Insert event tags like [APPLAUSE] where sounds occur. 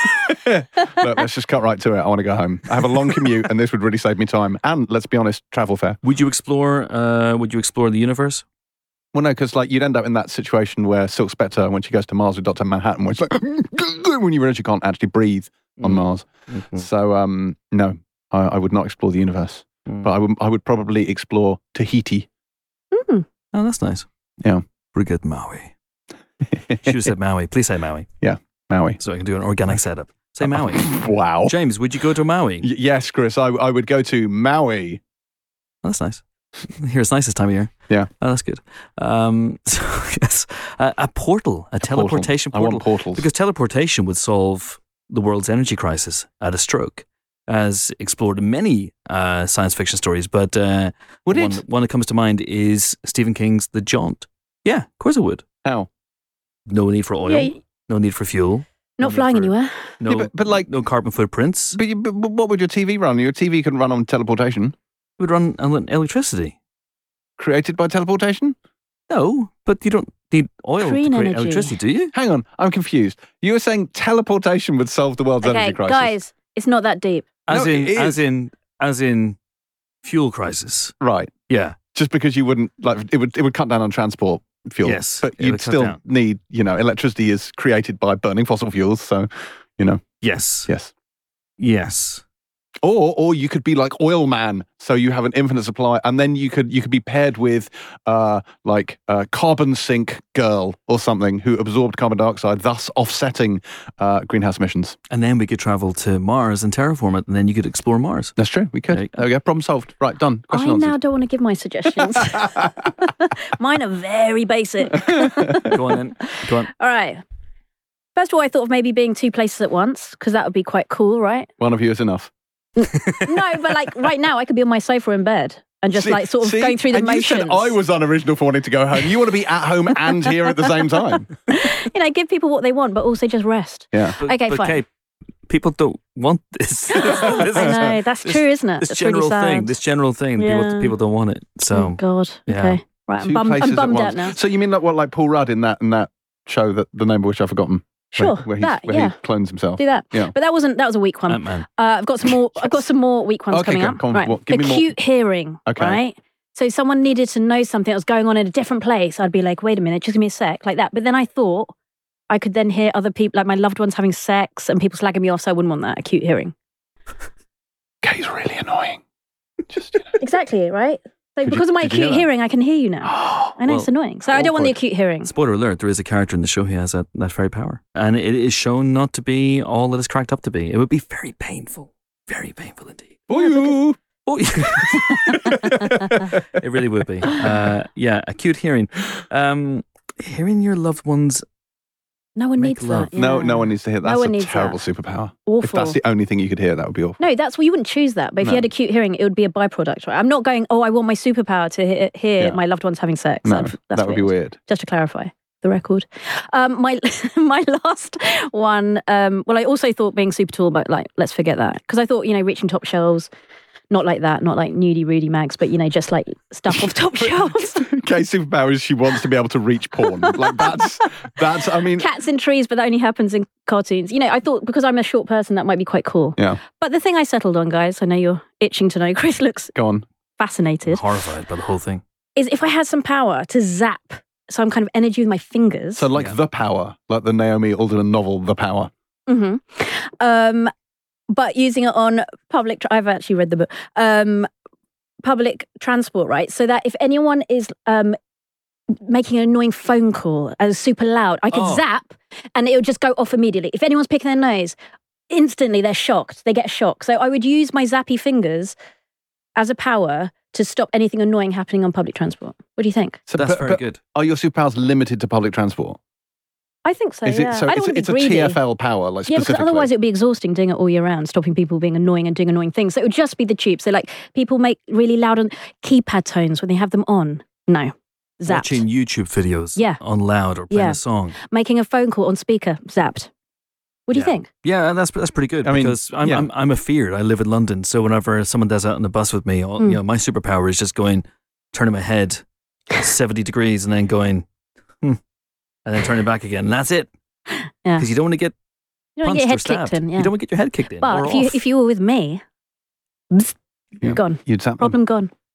Look, let's just cut right to it. I want to go home. I have a long commute, and this would really save me time. And let's be honest, travel fare. Would you explore? Uh, would you explore the universe? Well, no, because like you'd end up in that situation where Silk Spectre, when she goes to Mars with Doctor Manhattan, where it's like [LAUGHS] when you realize you can't actually breathe Mm. on Mars. So, um, no, I, I would not explore the universe, Mm. but I would, I would probably explore Tahiti. Mm. Oh, that's nice. Yeah. Brigade Maui. [LAUGHS] She would [LAUGHS] said Maui. Please say Maui, Maui. so I can do an organic setup. Say Maui. [LAUGHS] Wow. Y- James, would you go to Maui? yes, Chris, I, I would go to Maui. Oh, that's nice. [LAUGHS] Here it's nice this time of year. Yeah. Oh, that's good. Um, [LAUGHS] so yes, a, a portal, a teleportation Portal. I portal. want portals. Because teleportation would solve the world's energy crisis at a stroke, as explored in many uh, science fiction stories. But uh, Would one, it? one that comes to mind is Stephen King's The Jaunt. Yeah, of course it would. How? No need for oil, Yeah, y- no need for fuel, not Only flying for- anywhere. no, but- but like- no carbon footprints. But, you, but but what would your TV run? Your TV could run on teleportation. it would run on electricity. created by teleportation? No, but you don't need oil Green to create energy. electricity, do you? Hang on, I'm confused. You were saying teleportation would solve the world's Okay, energy crisis. guys, it's not that deep. As No, in, it as is. in, as in, fuel crisis. Right. Yeah, Just because you wouldn't like it would it would cut down on transport fuel. Yes, But it would you'd cut still down. need, you know, electricity is created by burning fossil fuels, so yes, yes. yes. Or or you could be like oil man, so you have an infinite supply and then you could you could be paired with uh like uh carbon sink girl or something who absorbed carbon dioxide, thus offsetting uh greenhouse emissions. And then we could travel to Mars and terraform it, and then you could explore Mars. That's true. We could. There you There, go. we go. Problem solved. Right, done. Question I answered. now don't want to give my [LAUGHS] suggestions. Mine are very basic. [LAUGHS] Go on then. Go on. All right. First of all, I thought of maybe being two places at once because that would be quite cool, right? One of you is enough. no, but like right now, I could be on my sofa in bed and just See- like sort of see? going through the and motions. You said [LAUGHS] I was unoriginal for wanting to go home. You want to be at home and here at [LAUGHS] the same time. [LAUGHS] you know, give people what they want, but also just [LAUGHS] rest. Yeah. But, Okay, but fine. Kate, people don't want [LAUGHS] this. [LAUGHS] this, I know that's this- true, isn't it? This That's general really sad. thing. This general thing. Yeah. People, people don't want it. oh So God. yeah. Okay. Right. I'm, um, Two bum- places I'm at bummed once. out now. So you mean like what, like Paul Rudd in that in that show that the name of which I've forgotten? Sure, where, where, he, that, where yeah. he clones himself. Do that. Yeah. But that wasn't that was a weak one. Ant Man. Uh, I've got some more. I've got some more weak ones Okay, coming go- up. go on, right, what- give me more. acute hearing. Okay. Right. So someone needed to know something that was going on in a different place. I'd be like, wait a minute, just give me a sec, like that. But then I thought I could then hear other people, like my loved ones, having sex and people slagging me off. So I wouldn't want that acute hearing. Kay's really annoying. Just Exactly. Right. So [LAUGHS] Could you- because of my did you hear acute that? hearing, I can hear you now. [GASPS] I know it's Well, annoying. So I don't want the awkward. acute hearing. Spoiler alert, there is a character in the show who has that, that very power. And it is shown not to be all that it's cracked up to be. It would be very painful. Very painful indeed. for you. Oh, yeah. [LAUGHS] it really would be. Uh, yeah, acute hearing. Um, hearing your loved ones. No one Make needs love. that. yeah. No, no one needs to hear. No That's one a needs terrible that. superpower. If Awful. that's the only thing you could hear, that would be awful. No, that's well, you wouldn't choose that. But if No. you had acute hearing, it would be a byproduct, right? I'm not going, oh, I want my superpower to hear, hear Yeah. my loved ones having sex. No, That'd- that's that would be weird. Just to clarify the record. Um, my [LAUGHS] my last one, um, well, I also thought being super tall, but like, let's forget that. Because I thought, you know, reaching top shelves, not like that, not like nudie Rudy mags, but, you know, just like stuff off top shelves. Kay's superpower is she wants to be able to reach porn. like that's that's. I [LAUGHS] mean, Cats in trees, but that only happens in cartoons. You know, I thought because I'm a short person, that might be quite cool. Yeah. But the thing I settled on, guys, I know you're itching to know. [LAUGHS] Chris looks go on. fascinated. Horrified by the whole thing. is if I had some power to zap some kind of energy with my fingers. So like Yeah. the power, like the Naomi Alden novel, The Power. Mhm. um, but using it on public, tra- I've actually read the book. Um, public transport, right? So that if anyone is um, making an annoying phone call and super loud, I could Oh. zap and it would just go off immediately. If anyone's picking their nose, instantly they're shocked. They get shocked. So I would use my zappy fingers as a power to stop anything annoying happening on public transport. What do you think? So That's but- very but good. Are your superpowers limited to public transport? I think so. is yeah. it so? I don't it's, want to be it's a greedy. TFL power, like Yeah, because specifically. otherwise it would be exhausting doing it all year round, stopping people being annoying and doing annoying things. So it would just be the tube. So like people make really loud and keypad tones when they have them on. No, zapped. Watching YouTube videos Yeah. on loud or playing Yeah. a song. Making a phone call on speaker, zapped. What do you Yeah. think? Yeah, that's that's pretty good I mean, because I'm, yeah. I'm I'm a feared. I live in London, so whenever someone does out on the bus with me, all, Mm. you know, my superpower is just going turning my head seventy degrees and then going, hmm, and then turning back again. And that's it. Yeah. Because you don't want to get You don't punched get your or head stabbed. kicked in. Yeah, You don't want to get your head kicked in. but or if you off. Um, if you were with me, Yeah. gone You'd zap them. problem gone. [LAUGHS]